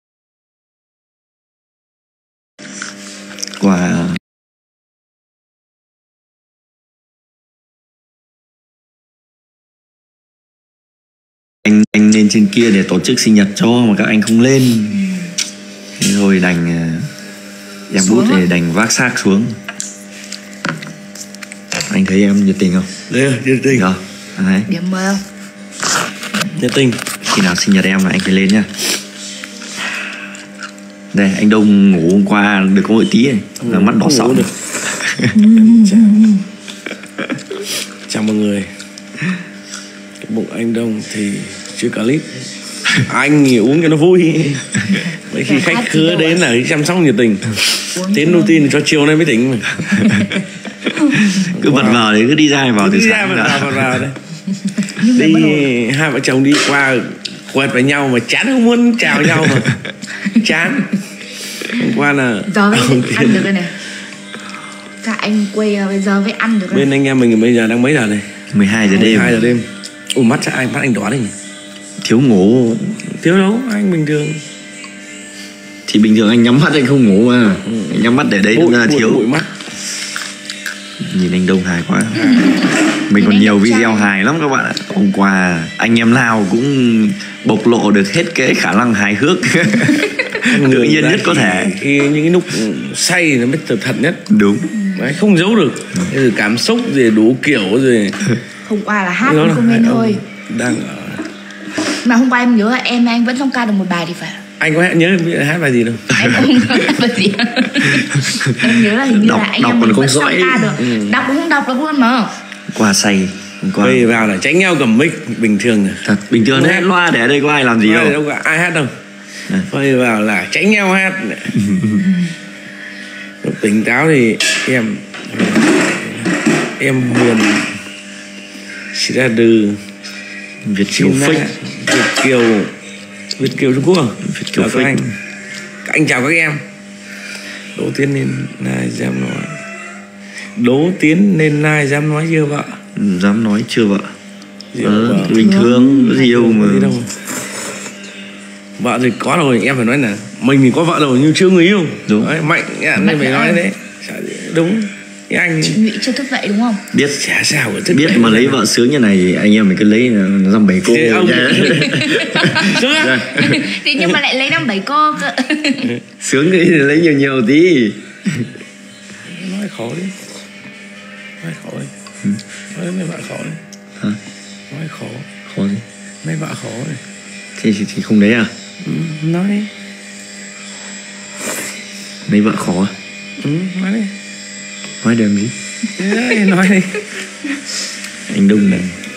quà anh anh lên trên kia để tổ chức sinh nhật cho mà các anh không lên thế rồi đành à, em bút Xuống để đành vác xác xuống anh thấy em nhiệt tình không Đây, nhiệt tình. Được. Đấy. điểm không Nhiệt tình. Khi nào sinh nhật em là anh phải lên nhá đây anh đông ngủ hôm qua được có một tí này là mắt đỏ sọng được. Chào mọi người. Cái bụng anh Đông thì chưa cả lít. Anh thì uống cho nó vui. Mấy khi khách khứa đến là chăm sóc nhiệt tình. Chứ. ưu tiên cho chiều nay mới tỉnh mà. cứ vật vào đấy cứ đi ra vào từ Đi ra sáng đã. vào đầu Đi hai vợ chồng đi qua quẹt với nhau mà chán không muốn chào nhau mà. Chán. Hôm qua là giờ mới ăn được đây này. Các anh quay bây giờ mới ăn được đây bên anh em mình bây giờ đang mấy giờ này? 12 giờ đêm. 2 giờ đêm. Ủa mắt sao anh mắt anh đỏ đấy nhỉ? Thiếu ngủ. Thiếu đâu anh bình thường. Thì bình thường anh nhắm mắt anh không ngủ mà. Anh nhắm mắt để đấy bụi, là bụi, thiếu. bụi mắt nhìn anh đông hài quá. Mình còn nhiều video trai. hài lắm các bạn ạ. Hôm qua anh em nào cũng bộc lộ được hết cái khả năng hài hước. Tự nhiên nhất có thể. khi những cái lúc say nó mới thật thật nhất. Đúng. Đấy không giấu được. Rồi cảm xúc rồi đủ kiểu rồi. Hôm qua là hát cũng không ông thôi. đang ở. Mà hôm qua em nhớ là em anh vẫn không ca được một bài thì phải anh có hát nhớ hát bài gì đâu. Em không nhớ bài gì? Em nhớ là hình như Đọc- là anh đọc em còn không ca được. Ừ. đọc cũng không đọc được luôn mà. Qua say qua. Quay vào là tránh nhau cầm mic bình thường thật bình thường hết hát. loa để ở đây có ai làm gì đâu. đâu có ai hát đâu. À. quay vào là tránh nhau hát. Lúc tỉnh táo thì em. Em huyền sĩ ra đừ việt kiều fake Việt Kiều Việt Kiều Trung Quốc à? Việt Kiều Chào các anh. Các anh chào các em. Đỗ Tiến nên nai dám nói. Đỗ Tiến nên nai dám nói chưa vợ? Dám nói chưa vợ? Ờ, vợ. bình thường có gì đâu mà. Đâu? Vợ thì có rồi em phải nói là Mình thì có vợ rồi nhưng chưa người yêu. Đúng. Đấy, Mạnh nên phải nói thế. Đúng Cái anh chị Mỹ chưa thức dậy đúng không? Biết chả sao thức biết mà lấy vợ sướng như này thì anh em mình cứ lấy nó dăm bảy cô. Thế ông- Sướng á? thì nhưng mà lại lấy năm bảy cô cơ. Sướng thì lấy nhiều nhiều tí. Nói khó đi. Nói khó đi. Nói mấy bạn khó đi. Hả? Nói khó khó gì? Mấy bạn khó đi. Thế thì, thì không lấy à? Ừ, Nói đi. Lấy vợ khó à? Ừ, Nói đi nói đem gì Đấy, Nói đi. Anh đông này.